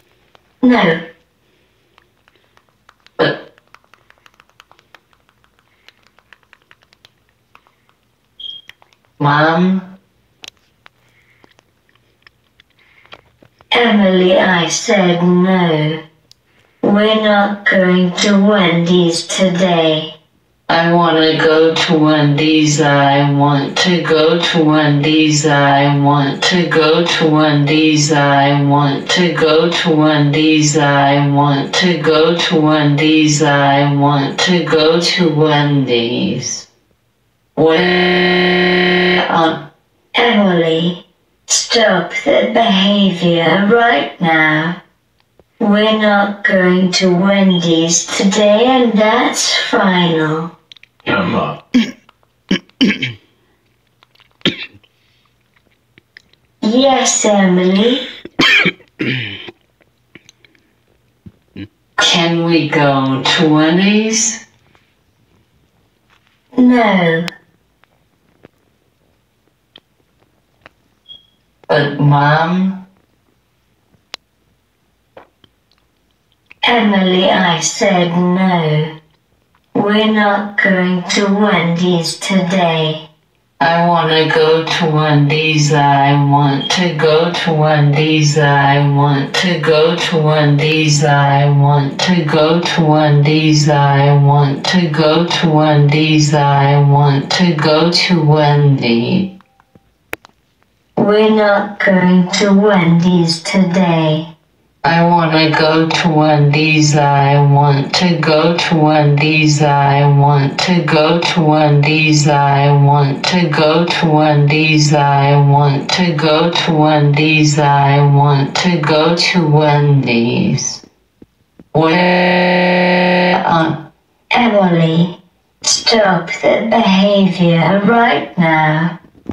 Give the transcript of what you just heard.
No. But Mom, Emily, I said no. We're not going to Wendy's today. I want to go to Wendy's. I want to go to Wendy's. I want to go to Wendy's. I want to go to Wendy's. I want to go to Wendy's. I want to go to Wendy's. Where on Emily, stop the behavior right now. We're not going to Wendy's today and that's final. Emma. Yes, Emily. can we go to Wendy's? No. But Mom, Emily, I said no. We're not going to Wendy's today. I want to go to Wendy's. I want to go to Wendy's. I want to go to Wendy's. I want to go to Wendy's. I want to go to Wendy's. I want to go to Wendy's. We're not going to Wendy's today. I want to go to Wendy's. I want to go to Wendy's. I want to go to Wendy's. I want to go to Wendy's. I want to go to Wendy's. I want to go to Wendy's. Where on Emily, stop the behavior right now.